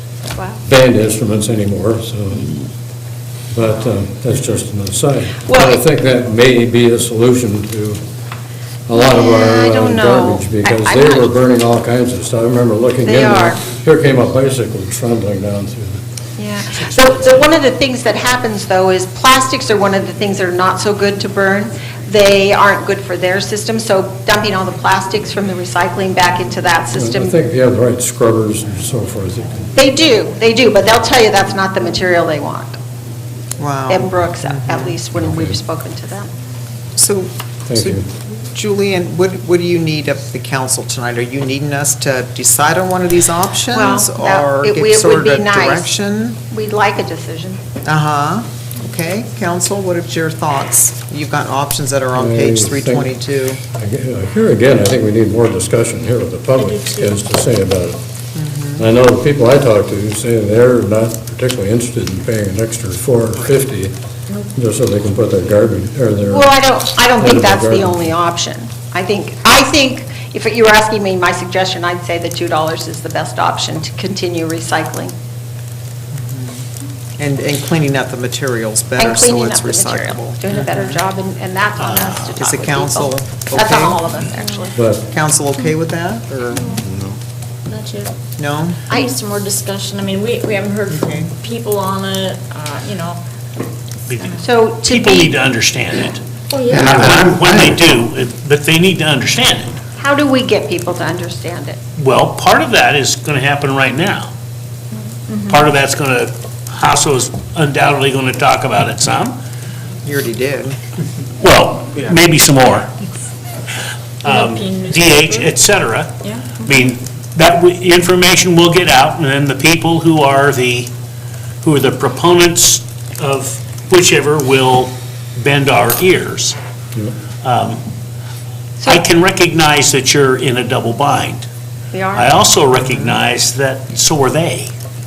Wow. band instruments anymore, so, but um, that's just an aside. But I Well- think that may be a solution to a lot of Yeah, I our uh, don't know. garbage, I- because I'm they not- were burning all kinds of stuff. I remember looking in. They and are. Here came a bicycle trundling down through the Yeah, so, so one of the things that happens, though, is plastics are one of the things that are not so good to burn. They aren't good for their system, so dumping all the plastics from the recycling back into that I system. think if you have the right scrubbers and so forth, you can- They do, they do, but they'll tell you that's not the material they want. And Wow. Brooks, at at least when we've spoken to them. So, thank so you. Julian, what, what do you need of the council tonight? Are you needing us to decide on one of these options? Well, that- Or it- it give would sort be of nice. direction? We'd like a decision. Uh-huh. Okay, council, what are your thoughts? You've got options that are on I page think- 322. I gue- uh, Here again, I think we need more discussion here with the public as to say about it. Mm-hmm. I know the people I talk to say they're not particularly interested in paying an extra four or fifty just so they can put their garbage, or their. Well, I don't, I don't think Edible that's the garden. only option. I think, I think, if you were asking me my suggestion, I'd say the $2 is the best option to continue recycling. And, and cleaning up the materials better And so cleaning it's up the material, recyclable. Ah, Doing a better job, and, and that's on us to Is talk the with council people. That's on okay? all of us, actually. But Council okay with that, or Not yet. no? I need some more discussion. I mean, we, we haven't heard from Okay. people on it, uh, you know. So to People need be, to understand it. Oh, When- When they do, it- but they need to understand it. how do we get people to understand it? Well, part of that is going to happen right now. Part of that's going to, Hasso is undoubtedly going to talk about it some. You already did. Well, maybe some more. Um, European DH, newspaper. et cetera. Yeah. I mean, that, w- information will get out, and then the people who are the, who are the proponents of whichever will bend our ears. Um, I can recognize that you're in a double bind. We I are, also recognize that, so are they.